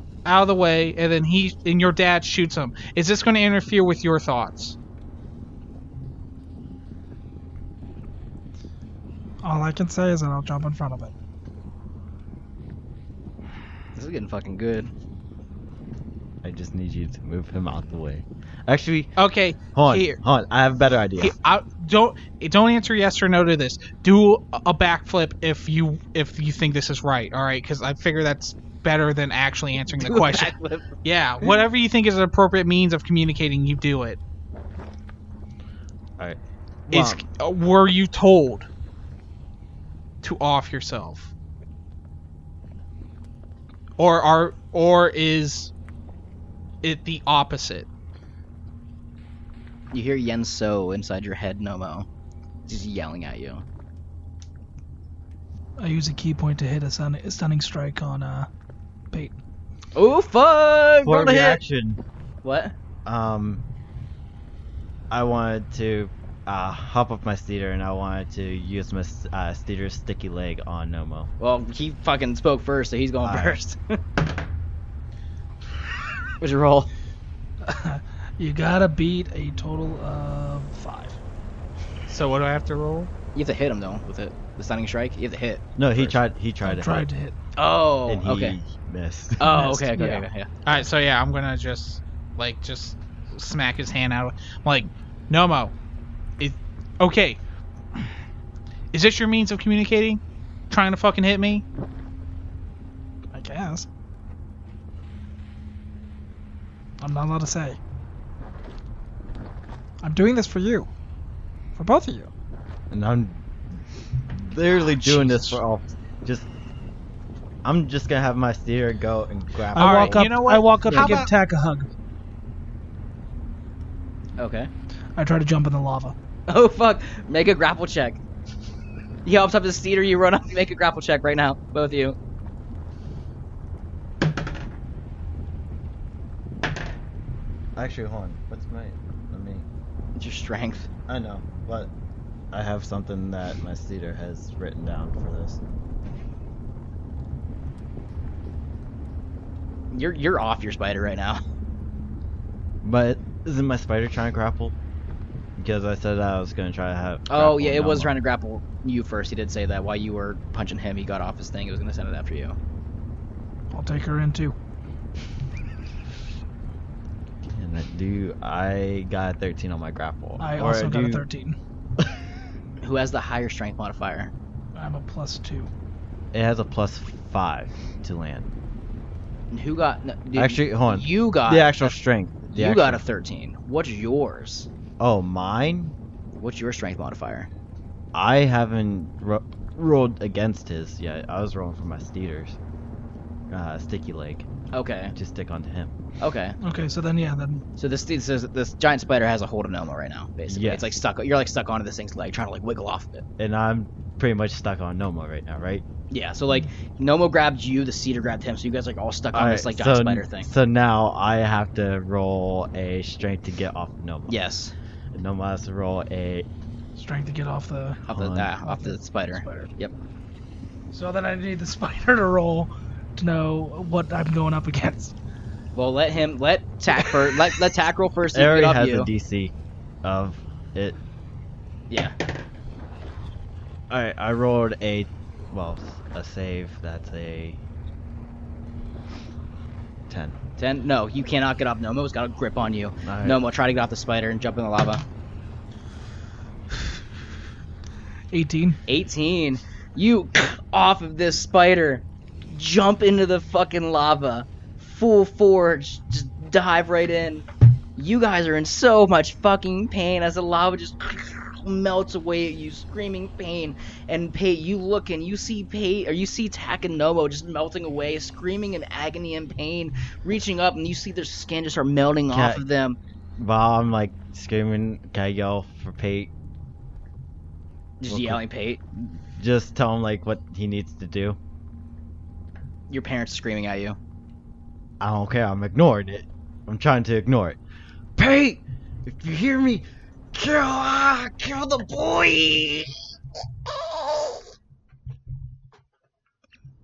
out of the way and then he and your dad shoots him, is this going to interfere with your thoughts? All I can say is that I'll jump in front of it. This is getting fucking good. I just need you to move him out the way. Actually, Okay, hold on. Here. Hold on. I have a better idea. he- I, don't don't answer yes or no to this. Do a a backflip if you if you think this is right. All right, because I figure that's better than actually answering the question. Backflip. Yeah, whatever you think is an appropriate means of communicating, you do it. Alright. Is uh, were you told to off yourself, or are or is it the opposite? You hear Yen So inside your head, Nomo. Just yelling at you. I use a key point to hit a, stun- a stunning strike on. Uh, Oh, fuck! For Roll to hit. reaction. What? um, I wanted to uh, hop off my steeder and I wanted to use my s- uh, steeder's sticky leg on Nomo. Well, he fucking spoke first, so he's going Alright. first. What's your roll? you gotta beat a total of five. So what do I have to roll? You have to hit him, though, with it. The stunning strike? You have to hit. No, he First. tried. He tried to Tried hit, to hit. Oh, and he okay. missed. Oh, missed. okay, okay, Yeah. okay, yeah. All right, so yeah, I'm gonna just like just smack his hand out. I'm like, Nomo, it okay? Is this your means of communicating? Trying to fucking hit me? I guess. I'm not allowed to say. I'm doing this for you. For both of you. and I'm literally Ah, doing this for all. Just, I'm just gonna have my steer go and grab. I All walk right, up. you know what? I walk up How and give about- Tack a hug. Okay. I try to jump in the lava. Oh fuck! Make a grapple check. He hops up his theater. You run up. and Make a grapple check right now, both of you. Actually, hold on. What's my? Let me. It's your strength. I know, but I have something that my steeder has written down for this. You're you're off your spider right now. But isn't my spider trying to grapple? Because I said I was gonna try to have. Oh grapple yeah, it was Nomo. trying to grapple you first. He did say that while you were punching him, he got off his thing. It was gonna send it after you. I'll take her in too. And I do I got a 13 on my grapple? I Or also got a do- 13. Who has the higher strength modifier? I'm a plus two. It has a plus five to land. And who got? No, dude, Actually, hold on. you got the actual strength. The you actual, got a thirteen. What's yours? Oh, mine. What's your strength modifier? I haven't ro- rolled against his yet. I was rolling for my Steeders. Uh, sticky leg. Okay, Just stick onto him. okay. Okay, so then yeah, then So this this, this, this giant spider has a hold of Noma right now. Basically, Yes. it's like stuck. You're like stuck onto this thing's leg, trying to like wiggle off of it. And I'm pretty much stuck on Noma right now, right? Yeah. So like Nomo grabbed you, the cedar grabbed him, so you guys are, like all stuck on Alright, this like giant so- spider thing. So now I have to roll a strength to get off Noma. Yes, Noma has to roll a. strength to get off the. off the, Hold on. ah, off the spider. Yep. So then I need the spider to roll to know what I'm going up against. Well, let him let tack first. let let tack roll first. It and get already off has you. a DC of it. yeah. Alright, I rolled a. Well, a save. That's a. 10. Ten. No, you cannot get off. Nomo's got a grip on you. Alright. Nomo, try to get off the spider and jump in the lava. 18. 18. You off of this spider, jump into the fucking lava, full forge, just dive right in. You guys are in so much fucking pain as the lava just melts away at you, screaming pain. And Pate, you look and you see Pate, or you see Tak and Nomo just melting away, screaming in agony and pain, reaching up, and you see their skin just start melting off Cat- of them. While I'm like screaming, can I yell for Pate? Just Okay. yelling, Pate. Just tell him like what he needs to do. Your parents screaming at you. I don't care. I'm ignoring it. I'm trying to ignore it. Pate, if you hear me, kill, ah, kill the boy.